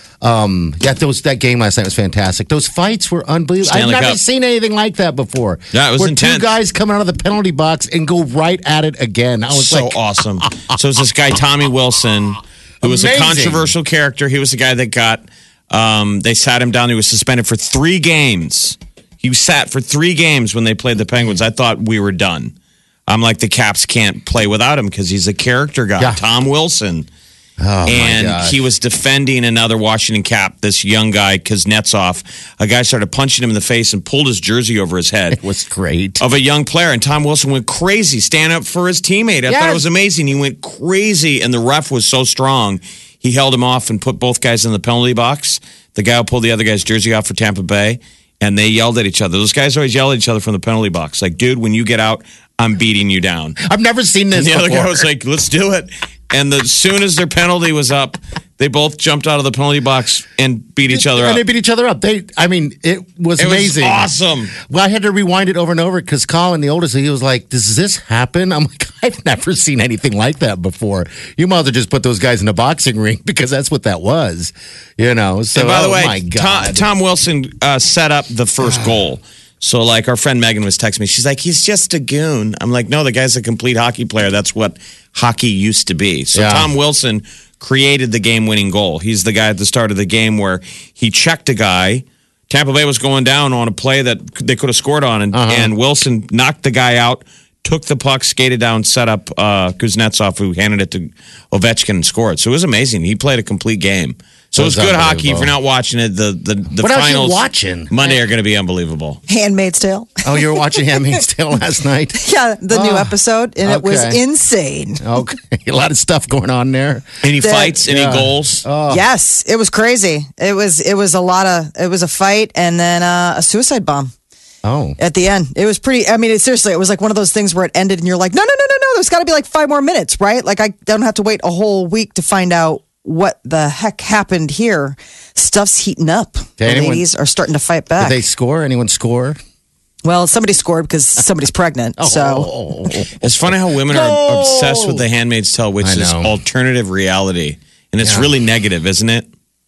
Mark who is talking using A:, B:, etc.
A: um, yeah, those that game last night was fantastic. Those fights were unbelievable.
B: Stanley
A: I've never
B: Cup.
A: seen anything like that before.
B: Yeah, it was
A: Where
B: intense.
A: Two guys coming out of the penalty box and go right at it again. I was
B: so
A: like,
B: awesome. So it's this guy Tommy Wilson who was
A: Amazing.
B: a controversial character. He was the guy that got, um, they sat him down. He was suspended for three games. He sat for three games when they played the Penguins. I thought we were done. I'm like, the Caps can't play without him because he's a character guy.
A: Yeah.
B: Tom Wilson.
A: Oh, my
B: and
A: gosh.
B: he was defending another Washington cap, this young guy, Kuznetsov. A guy started punching him in the face and pulled his jersey over his head
A: It was great.
B: of a young player, and Tom Wilson went crazy, stand up for his teammate. I thought it was amazing. He went crazy, and the ref was so strong. He held him off and put both guys in the penalty box. The guy who pulled the other guy's jersey off for Tampa Bay, and they yelled at each other. Those guys always yell at each other from the penalty box. Like, dude, when you get out, I'm beating you down.
A: I've never seen this
B: And the other
A: before.
B: guy was like, let's do it. And the- as soon as their penalty was up, they both jumped out of the penalty box and beat each other up.
A: And they beat each other up. They, I mean, it was
B: It was
A: amazing.
B: awesome.
A: Well, I had to rewind it over and over because Colin, the oldest, he was like, "Does this happen?" I'm like, "I've never seen anything like that before." You might as well just put those guys in a boxing ring because that's what that was, you know. So,
B: and by the
A: oh
B: way,
A: my
B: Tom,
A: God. Ah.
B: Tom Wilson uh, set up the first goal. So, like, our friend Megan was texting me. She's like, he's just a goon. I'm like, no, the guy's a complete hockey player. That's what hockey used to be. So,
A: Yeah.
B: Tom Wilson created the game winning goal. He's the guy at the start of the game where he checked a guy. Tampa Bay was going down on a play that they could have scored on, and,
A: Uh-huh.
B: and Wilson knocked the guy out, took the puck, skated down, set up uh, Kuznetsov, who handed it to Ovechkin and scored. So it was amazing. He played a complete game. So it was
A: That was
B: good hockey. If
A: unbelievable.
B: you're not watching it, the the, the
A: What else you
B: finals
A: watching?
B: Monday are going to be unbelievable.
C: Handmaid's Tale.
A: oh, you were watching Handmaid's Tale last night.
C: Yeah, the new
A: Ah,
C: episode, and it was
A: okay.
C: insane.
A: Okay, a lot of stuff going on there.
B: Any
C: That-
B: fights? Any
A: Yeah. Uh,
B: goals?
A: Ah.
C: Yes, it was crazy. It was it was a lot of it was a fight and then uh, a suicide bomb
A: Oh,
C: at the end. It was pretty. I mean, it, seriously, it was like one of those things where it ended and you're like, no, no, no, no, no. There's got to be like five more minutes, right? Like I don't have to wait a whole week to find out what the heck happened here. Stuff's heating up. The
A: Did anyone-
C: ladies are starting to fight back.
A: did they score? Anyone score?
C: well, somebody scored because somebody's pregnant. So
A: oh.
B: It's funny how women are obsessed with The Handmaid's Tale, which
A: I
B: is
A: know.
B: alternative reality, and it's really negative, isn't it?